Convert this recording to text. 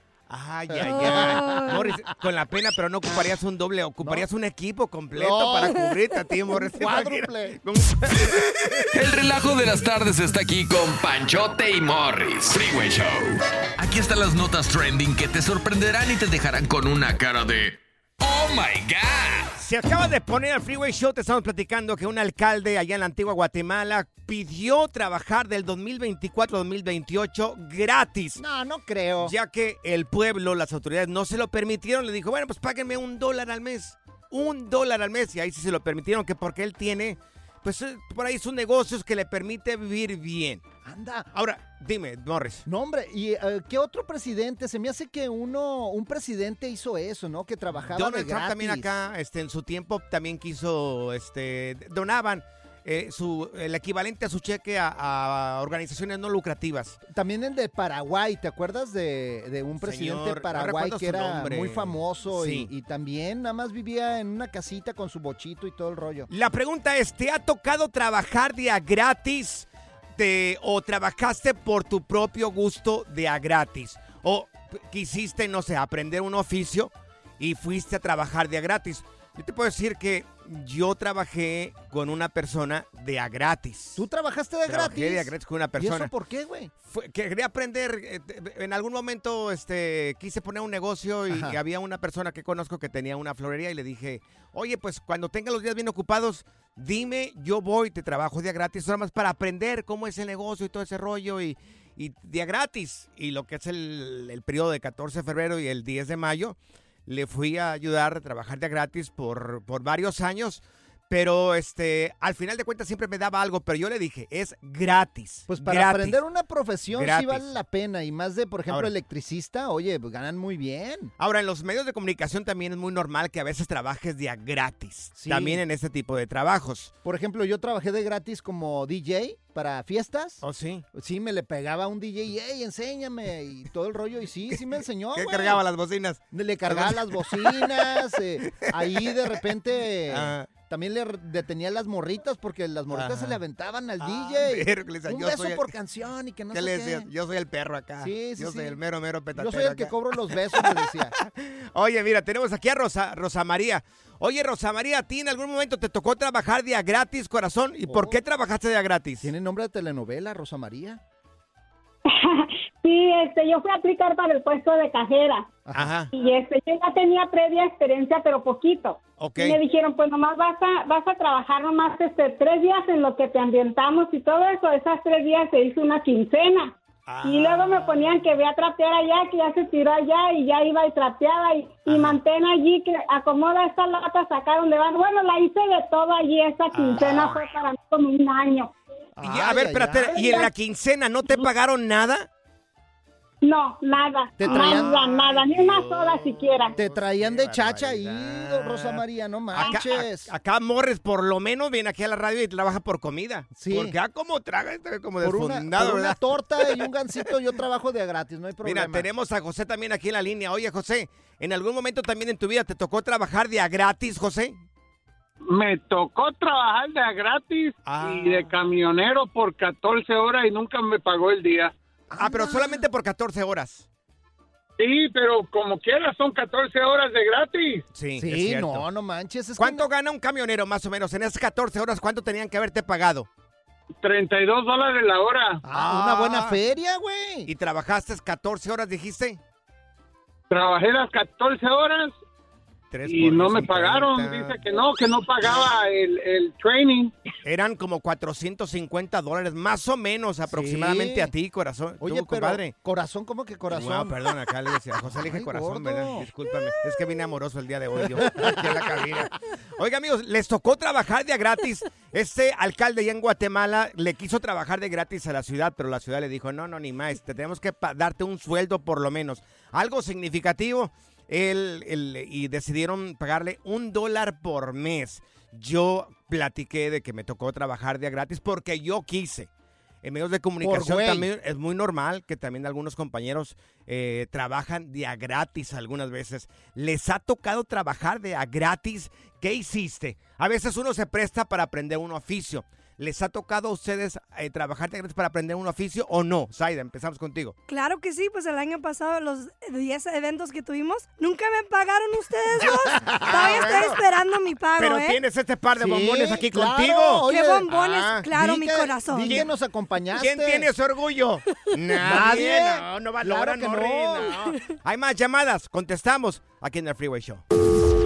Ay, ay, ay. Morris, con la pena, pero no ocuparías un doble, ocuparías un equipo completo No. para cubrirte a ti, Morris. Cuádruple. El relajo de las tardes está aquí con Panchote y Morris. Freeway Show. Aquí están las notas trending que te sorprenderán y te dejarán con una cara de ¡Oh my God! Si acabas de poner al Freeway Show, te estamos platicando que un alcalde allá en la antigua Guatemala pidió trabajar del 2024-2028 gratis. No, no creo. Ya que el pueblo, las autoridades no se lo permitieron, le dijo, bueno, pues páguenme un dólar al mes. Un dólar al mes. Y ahí sí se lo permitieron, que porque él tiene, pues eh, por ahí sus negocios que le permite vivir bien. Anda. Ahora, dime, Morris. No, hombre, ¿y eh, qué otro presidente? Se me hace que uno, un presidente hizo eso, ¿no? Que trabajaba de Donald Trump gratis. también acá, este, en su tiempo también quiso, este, donaban eh, su, el equivalente a su cheque a, a organizaciones no lucrativas. También el de Paraguay, ¿te acuerdas de, de un presidente Señor, de no Paraguay que era nombre. muy famoso Sí. y, y también nada más vivía en una casita con su bochito y todo el rollo? La pregunta es, ¿te ha tocado trabajar de a gratis de- o trabajaste por tu propio gusto de a gratis? ¿O quisiste, no sé, aprender un oficio y fuiste a trabajar de a gratis? Yo te puedo decir que yo trabajé con una persona de a gratis. ¿Tú trabajaste de Trabajé gratis? de a gratis con una ¿Y persona. eso por qué, güey? Fue- quería aprender, eh, te- en algún momento este, quise poner un negocio y, Ajá. y había una persona que conozco que tenía una florería y le dije, oye, pues cuando tenga los días bien ocupados, dime, yo voy, te trabajo día gratis, nada más para aprender cómo es el negocio y todo ese rollo y, y día gratis. Y lo que es el, el periodo de 14 de febrero y el 10 de mayo, le fui a ayudar a trabajar día gratis por, por varios años. Pero este, al final de cuentas siempre me daba algo, pero yo le dije, es gratis. Pues para gratis. aprender una profesión Gratis. sí vale la pena. Y más de, por ejemplo, Ahora. electricista, oye, pues ganan muy bien. Ahora, en los medios de comunicación también es muy normal que a veces trabajes día gratis. Sí. También en este tipo de trabajos. Por ejemplo, yo trabajé de gratis como DJ para fiestas. ¿Oh, sí? Sí, me le pegaba a un DJ y, hey, enséñame, y todo el rollo. Y sí, sí me enseñó, ¿Qué cargaba las bocinas? Le cargaba las bocinas, eh, ahí de repente Ah. También le detenía las morritas porque las morritas Ajá. se le aventaban al Ah, DJ. Un yo beso soy el- por canción y que no ¿Qué sé le qué. decías? Yo soy el perro acá. Sí, sí, Yo soy sí. el mero, mero petatero Yo soy el que acá. cobro los besos, me decía. Oye, mira, tenemos aquí a Rosa, Rosa María. Oye, Rosa María, ¿a ti en algún momento te tocó trabajar día gratis, corazón? ¿Y por Oh. qué trabajaste día gratis? ¿Tiene nombre de telenovela, Rosa María? Sí, este, yo fui a aplicar para el puesto de cajera Ajá, y este, yo ya tenía previa experiencia, pero poquito. ok. Y me dijeron, pues nomás vas a, vas a trabajar nomás este, tres días en lo que te ambientamos y todo eso. Esas tres días se hizo una quincena. Ah. Y luego me ponían que ve a trapear allá, que ya se tiró allá y ya iba y trapeaba y, y mantén allí, que acomoda estas latas acá donde van. Bueno, la hice de todo allí, esa quincena fue para mí como un año. Y, a ver, espérate, ay. ¿y en la quincena no te pagaron nada? No, nada, Te traían- nada, nada, ni una sola siquiera. Te traían de chacha ahí. Rosa María, no Acá, manches. a- acá Morris por lo menos viene aquí a la radio y trabaja por comida. Sí. Porque ah, como traga, está como por una, por una ¿verdad? torta y un gancito yo trabajo de gratis, no hay problema. Mira, tenemos a José también aquí en la línea. Oye, José, ¿en algún momento también en tu vida te tocó trabajar día gratis, José? Me tocó trabajar de a gratis Ah. y de camionero por 14 horas y nunca me pagó el día. Ah, pero solamente por 14 horas. Sí, pero como quiera son 14 horas de gratis. Sí, es Sí, cierto. no, no manches. Es que ¿Cuánto gana un camionero más o menos? En esas 14 horas, ¿cuánto tenían que haberte pagado? 32 dólares la hora. Ah, una buena Ah. feria, güey. ¿Y trabajaste 14 horas, dijiste? Trabajé las 14 horas Tres y no me pagaron. 30. Dice que no, que no pagaba el, el training. Eran como 450 dólares, más o menos aproximadamente Sí. a ti, corazón. Oye, Tú, pero compadre. corazón, ¿cómo que corazón? Wow, perdón, acá le decía, José le dije Ay, corazón, gordo. ¿verdad? Discúlpame, es que vine amoroso el día de hoy yo, aquí en la cabina. Oiga, amigos, les tocó trabajar de a gratis. Este alcalde allá en Guatemala le quiso trabajar de gratis a la ciudad, pero la ciudad le dijo, no, no, ni más, te tenemos que darte un sueldo por lo menos. Algo significativo, y decidieron pagarle un dólar por mes. Yo platiqué de que me tocó trabajar de a gratis porque yo quise. En medios de comunicación también es muy normal que también algunos compañeros eh, trabajan de a gratis algunas veces. ¿Les ha tocado trabajar de a gratis? ¿Qué hiciste? A veces uno se presta para aprender un oficio. ¿Les ha tocado a ustedes eh, trabajar de gratis para aprender un oficio o no? Zaida, empezamos contigo. Claro que sí, pues el año pasado los 10 eventos que tuvimos, nunca me pagaron ustedes dos. Todavía estoy esperando mi pago, Pero ¿eh? tienes este par de Sí, bombones aquí claro, contigo. oye, ¡Qué bombones! ah, claro, mi que- corazón. que nos acompañaste. ¿Quién tiene ese orgullo? Nadie. No, no va Claro que Norris, no. no. Hay más llamadas. Contestamos aquí en el Freeway Show.